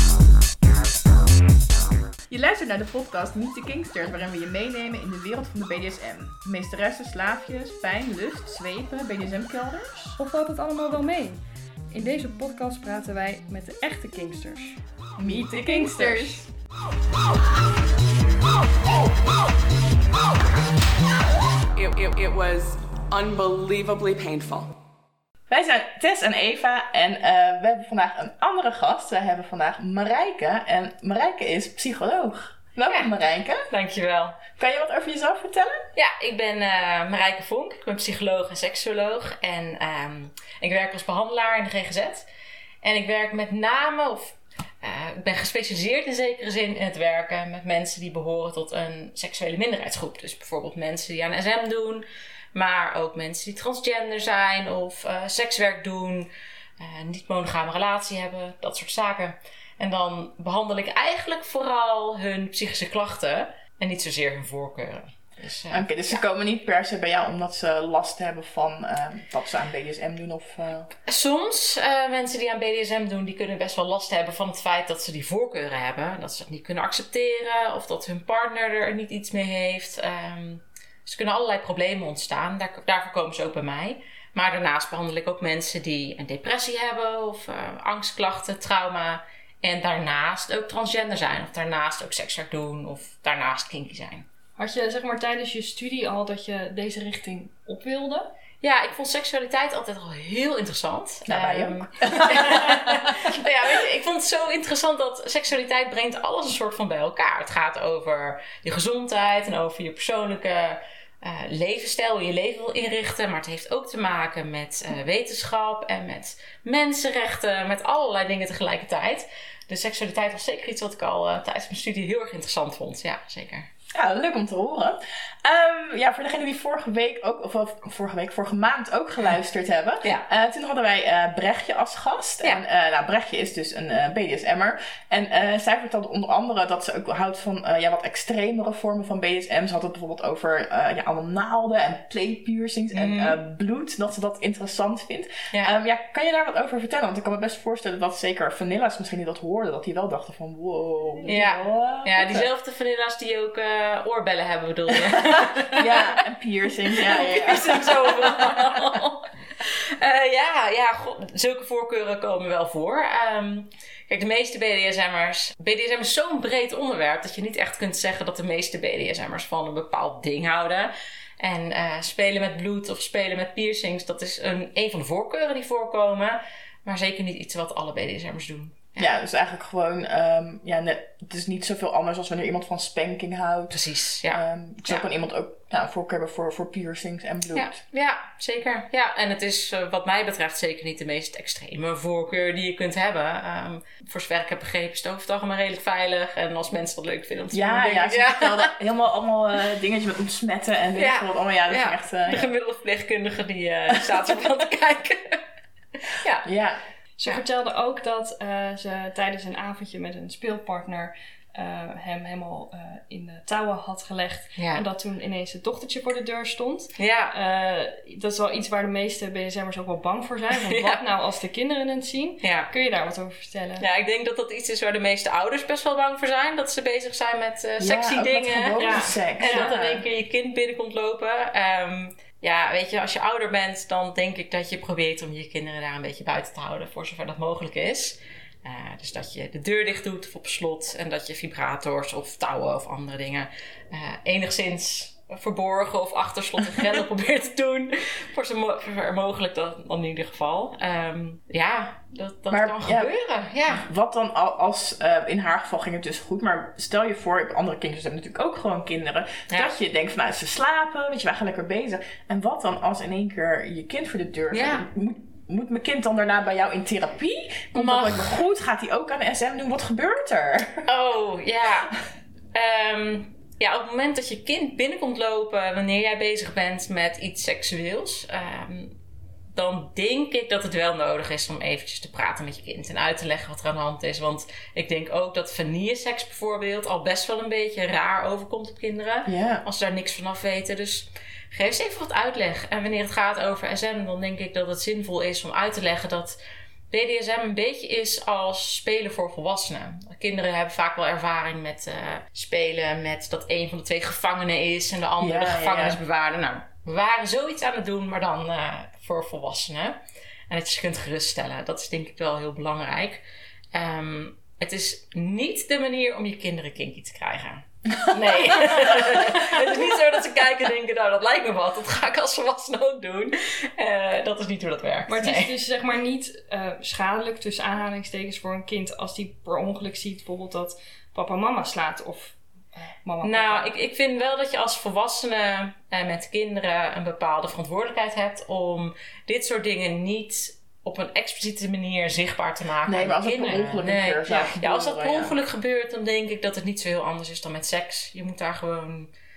Je luistert naar de podcast Meet the Kingsters, waarin we je meenemen in de wereld van de BDSM. Meesteressen, slaafjes, pijn, lust, zwepen, BDSM-kelders. Of valt het allemaal wel mee? In deze podcast praten wij met de echte Kingsters. Meet the Kingsters. It, it, it was unbelievably painful. Wij zijn Tess en Eva en eh, we hebben vandaag een andere gast. We hebben vandaag Marijke en Marijke is psycholoog. Welkom Ja. Marijke. Dankjewel. Kan je wat over jezelf vertellen? Ja, ik ben eh Marijke Vonk. Ik ben psycholoog en seksuoloog. En ehm, ik werk als behandelaar in de GGZ. En ik werk met name, of eh, ik ben gespecialiseerd in zekere zin in het werken met mensen die behoren tot een seksuele minderheidsgroep. Dus bijvoorbeeld mensen die aan SM doen, maar ook mensen die transgender zijn of eh, sekswerk doen, eh, niet monogame relatie hebben, dat soort zaken. En dan behandel ik eigenlijk vooral hun psychische klachten en niet zozeer hun voorkeuren. Dus, eh, Oké, dus ze komen niet per se bij jou omdat ze last hebben van wat ze aan BDSM doen of... eh, Soms, eh, mensen die aan BDSM doen, die kunnen best wel last hebben van het feit dat ze die voorkeuren hebben. Dat ze het niet kunnen accepteren of dat hun partner er niet iets mee heeft. Ehm dus er kunnen allerlei problemen ontstaan. Daar, daarvoor komen ze ook bij mij. Maar daarnaast behandel ik ook mensen die een depressie hebben of eh, angstklachten, trauma. En daarnaast ook transgender zijn of daarnaast ook sekswerk doen of daarnaast kinky zijn. Had je zeg maar tijdens je studie al dat je deze richting op wilde? Ja, ik vond seksualiteit altijd al heel interessant. Nou, wij Ehm, ja, weet je, ik vond het zo interessant dat seksualiteit brengt alles een soort van bij elkaar. Het gaat over je gezondheid en over je persoonlijke eh, levensstijl, hoe je je leven wil inrichten. Maar het heeft ook te maken met eh, wetenschap en met mensenrechten, met allerlei dingen tegelijkertijd. Dus seksualiteit was zeker iets wat ik al eh, tijdens mijn studie heel erg interessant vond. Ja, zeker. Ja, leuk om te horen. Ehm, ja, voor degenen die vorige week ook, of, of vorige week, vorige maand ook geluisterd hebben. Ja. eh, toen hadden wij eh, Brechtje als gast. Ja. En uh, nou, Brechtje is dus een eh, BDSM'er. En eh, zij vertelde onder andere dat ze ook houdt van eh, ja, wat extremere vormen van BDSM. Ze had het bijvoorbeeld over eh, ja, allemaal naalden en playpiercings en Mhm. eh, bloed. Dat ze dat interessant vindt. Ja. Ehm, ja, kan je daar wat over vertellen? Want ik kan me best voorstellen dat zeker Vanilla's misschien die dat hoorden. Dat die wel dachten van wow. Ja. eh, Ja, diezelfde vanilla's die ook eh, oorbellen hebben, bedoel je? Ja, en piercings. Ja, ja. Piercings overal. Eh, ja, ja zulke voorkeuren komen wel voor. Ehm, kijk, de meeste BDSM'ers... BDSM is zo'n breed onderwerp dat je niet echt kunt zeggen dat de meeste BDSM'ers van een bepaald ding houden. En eh, spelen met bloed of spelen met piercings, dat is een, een van de voorkeuren die voorkomen. Maar zeker niet iets wat alle BDSM'ers doen. Ja, dus eigenlijk gewoon, ehm, ja, net, het is niet zoveel anders als wanneer iemand van spanking houdt. Precies, ja. Ehm ik zou Ja. iemand ook ja, een voorkeur hebben voor, voor piercings en bloed. Ja, ja, zeker. Ja, en het is eh, wat mij betreft zeker niet de meest extreme voorkeur die je kunt hebben. Ehm, voor zover ik heb begrepen is het over het algemeen redelijk veilig. En als mensen dat leuk vinden om te doen, Ja, ja, ze vertelde helemaal allemaal eh, dingetjes met ontsmetten en weet Ja. wat allemaal. Ja, dat Ja. is echt... eh, De ja. gemiddelde verpleegkundige die eh, staat er van te kijken. ja. ja. Ze Ja. vertelde ook dat eh, ze tijdens een avondje met een speelpartner eh, hem helemaal eh, in de touwen had gelegd. Ja. En dat toen ineens het dochtertje voor de deur stond. Ja. Eh, dat is wel iets waar de meeste BSM'ers ook wel bang voor zijn. Want Ja. wat nou als de kinderen het zien? ja. Kun je daar wat over vertellen? Ja, ik denk dat dat iets is waar de meeste ouders best wel bang voor zijn. Dat ze bezig zijn met eh, Ja, sexy ook met dingen. Ja. seks. En dat Ja. in één keer je kind binnenkomt lopen. Ehm, ja, weet je, als je ouder bent, dan denk ik dat je probeert om je kinderen daar een beetje buiten te houden, voor zover dat mogelijk is. Eh, dus dat je de deur dicht doet of op slot en dat je vibrators of touwen of andere dingen eh, enigszins verborgen of achter slot en grendel probeert te doen. Voor zo mogelijk dan, dan in ieder geval. Ehm, ja, dat, dat Maar, kan ja. gebeuren. Ja. Wat dan al- als, eh, in haar geval ging het dus goed, maar stel je voor, andere kinderen hebben natuurlijk ook gewoon kinderen, Ja. dat je denkt van nou, ze slapen, weet je, wij gaan lekker bezig. En wat dan als in één keer je kind voor de deur Ja. Moet, moet mijn kind dan daarna bij jou in therapie? Komt Mag. dat goed? Gaat hij ook aan de SM doen? Wat gebeurt er? Oh, ja. Ehm, ja, op het moment dat je kind binnenkomt lopen wanneer jij bezig bent met iets seksueels, ehm, dan denk ik dat het wel nodig is om eventjes te praten met je kind en uit te leggen wat er aan de hand is. Want ik denk ook dat vanilleseks bijvoorbeeld al best wel een beetje raar overkomt op kinderen. Als ze daar niks vanaf weten. Dus geef eens even wat uitleg. En wanneer het gaat over SM, dan denk ik dat het zinvol is om uit te leggen dat BDSM een beetje is als spelen voor volwassenen. Kinderen hebben vaak wel ervaring met eh, spelen met dat een van de twee gevangenen is en de andere Ja, de ja, gevangenisbewaarder. Nou, we waren zoiets aan het doen, maar dan eh, voor volwassenen. En dat je ze kunt geruststellen. Dat is denk ik wel heel belangrijk. Ehm, het is niet de manier om je kinderen kinky te krijgen. Nee. het is niet zo dat ze kijken en denken, nou dat lijkt me wat. Dat ga ik als volwassene ook doen. Eh, dat is niet hoe dat werkt. Maar het is Nee. dus zeg maar niet eh, schadelijk tussen aanhalingstekens voor een kind als die per ongeluk ziet bijvoorbeeld dat papa mama slaat of eh, mama Nou, ik, ik vind wel dat je als volwassene met kinderen een bepaalde verantwoordelijkheid hebt om dit soort dingen niet op een expliciete manier zichtbaar te maken. Nee, maar als het per ongeluk keer zou Ja, als dat per ja. ongeluk gebeurt, dan denk ik dat het niet zo heel anders is dan met seks. Je moet daar gewoon